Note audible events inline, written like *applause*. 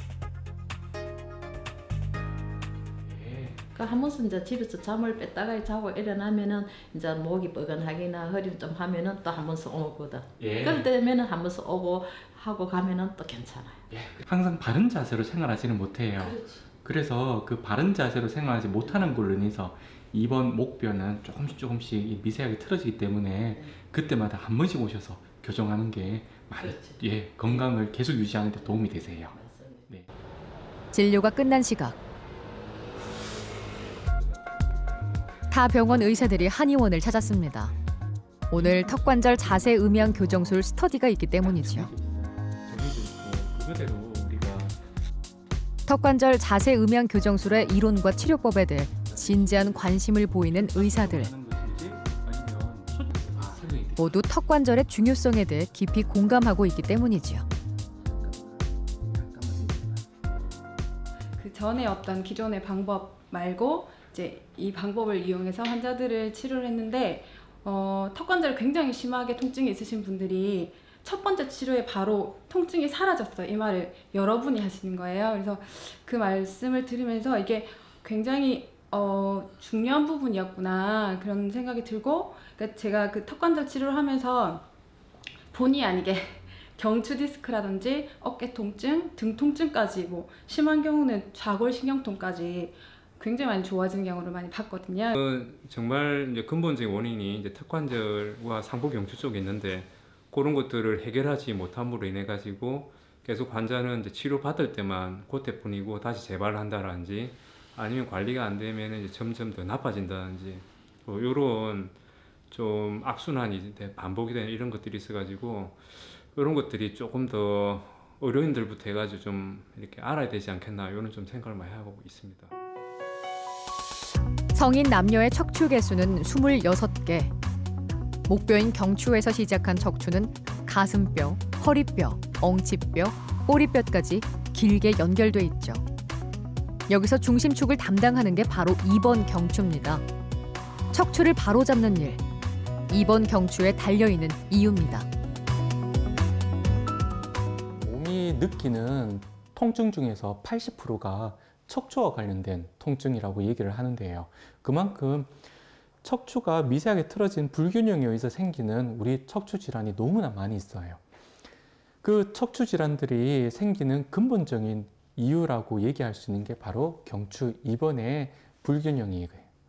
그한 번씩 이제 집에서 잠을 뺐다가 자고 일어나면은 이제 목이 뻐근하기나 허리 좀 하면은 또한 번씩 오거든. 예. 그럴 때면은 한 번씩 오고 하고 가면은 또 괜찮아요. 항상 바른 자세로 생활하지는 못해요. 그래서 그 바른 자세로 생활하지 못하는 걸로 인해서 이번 목뼈는 조금씩 조금씩 미세하게 틀어지기 때문에 그때마다 한 번씩 오셔서 교정하는 게 많이 그렇지. 예, 건강을 계속 유지하는 데 도움이 되세요. 진료가 끝난 시각. 타 병원 의사들이 한의원을 찾았습니다. 오늘 턱관절 자세 음향 교정술 스터디가 있기 우리가 턱관절 자세 음향 교정술의 이론과 치료법에 대해 진지한 관심을 보이는 의사들. 모두 턱관절의 중요성에 대해 깊이 공감하고 있기 때문이지요. 그 전에 어떤 기존의 방법 말고 이제 이 방법을 이용해서 환자들을 치료를 했는데 어, 턱관절 굉장히 심하게 통증이 있으신 분들이 첫 번째 치료에 바로 통증이 사라졌어요. 이 말을 여러분이 하시는 거예요. 그래서 그 말씀을 들으면서 이게 굉장히 어, 중요한 부분이었구나 그런 생각이 들고 그러니까 제가 그 턱관절 치료를 하면서 본의 아니게 *laughs* 경추 디스크라든지 어깨 통증, 등 통증까지 뭐 심한 경우는 좌골 신경통까지 굉장히 많이 좋아지는 경우를 많이 봤거든요. 정말 이제 근본적인 원인이 이제 턱관절과 상부 경추 쪽에 있는데 그런 것들을 해결하지 못함으로 인해 가지고 계속 환자는 이제 치료 받을 때만 그때뿐이고 다시 재발을 한다든지 아니면 관리가 안 되면 이제 점점 더 나빠진다든지 뭐 이런 좀 악순환이 돼- 반복이 되는 이런 것들이 있어가지고 이런 것들이 조금 더 의료인들부터 해가지고 좀 이렇게 알아야 되지 않겠나 이런 좀 생각을 많이 하고 있습니다. 성인 남녀의 척추 개수는 26개. 목뼈인 경추에서 시작한 척추는 가슴뼈, 허리뼈, 엉치뼈, 꼬리뼈까지 길게 연결돼 있죠. 여기서 중심축을 담당하는 게 바로 2번 경추입니다. 척추를 바로 잡는 일, 2번 경추에 달려 있는 이유입니다. 몸이 느끼는 통증 중에서 80%가 척추와 관련된 통증이라고 얘기를 하는데요. 그만큼 척추가 미세하게 틀어진 불균형에 의해서 생기는 우리 척추 질환이 너무나 많이 있어요. 그 척추 질환들이 생기는 근본적인 이유라고 얘기할 수 있는 게 바로 경추 2번의 불균형이에요.